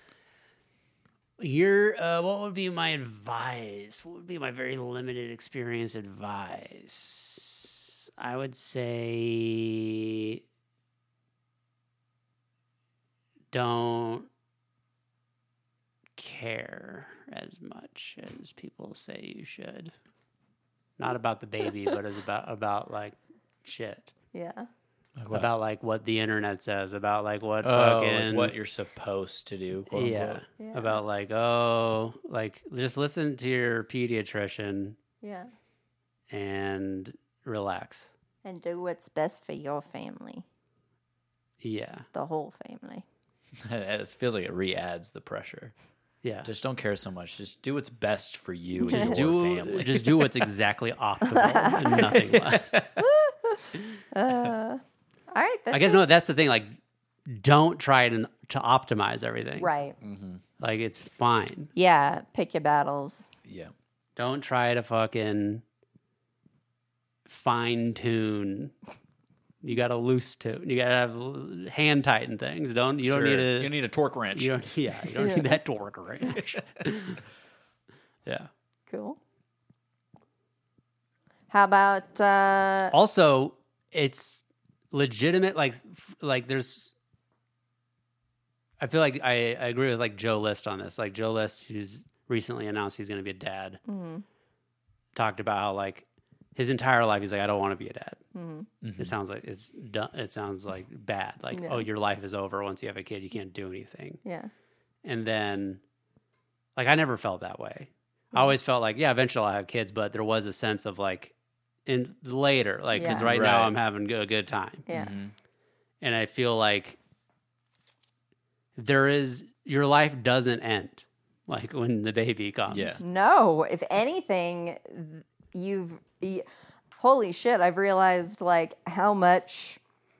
your uh, what would be my advice? What would be my very limited experience advice? I would say don't care as much as people say you should. Not about the baby, but as about about like shit. Yeah. About like what the internet says, about like what oh, like fucking what you're supposed to do. Quote yeah. Unquote. Yeah. About like, oh, like just listen to your pediatrician Yeah. and relax. And do what's best for your family, Yeah. the whole family. it feels like it re-adds the pressure. Yeah. Just don't care so much. Just do what's best for you Just and your do family. just do what's exactly optimal and nothing less. Uh, all right. That's I guess it. no, that's the thing. Like don't try to, to optimize everything. Right. Mm-hmm. Like it's fine. Yeah. Pick your battles. Yeah. Don't try to fucking fine tune. You got to loose tune. You got to have l- hand tighten things. Don't you don't need to you need a torque wrench. you don't yeah you don't need that torque wrench. yeah. Cool. How about uh Also, it's legitimate. Like f- like there's. I feel like I, I agree with like Joe List on this. Like Joe List, who's recently announced he's going to be a dad, mhm, talked about how like his entire life he's like I don't want to be a dad. mhm. Mhm. It sounds like it's done. It sounds like bad. Like Yeah. oh, your life is over once you have a kid. You can't do anything. yeah. And then, like I never felt that way. Mm-hmm. I always felt like yeah, eventually I'll have kids, but there was a sense of like in later, like because Yeah. right, now Right. I'm having a good time, Yeah. Mhm. and I feel like there is your life doesn't end like when the baby comes. Yeah. No, if anything, th- you've. y- holy shit, I've realized like how much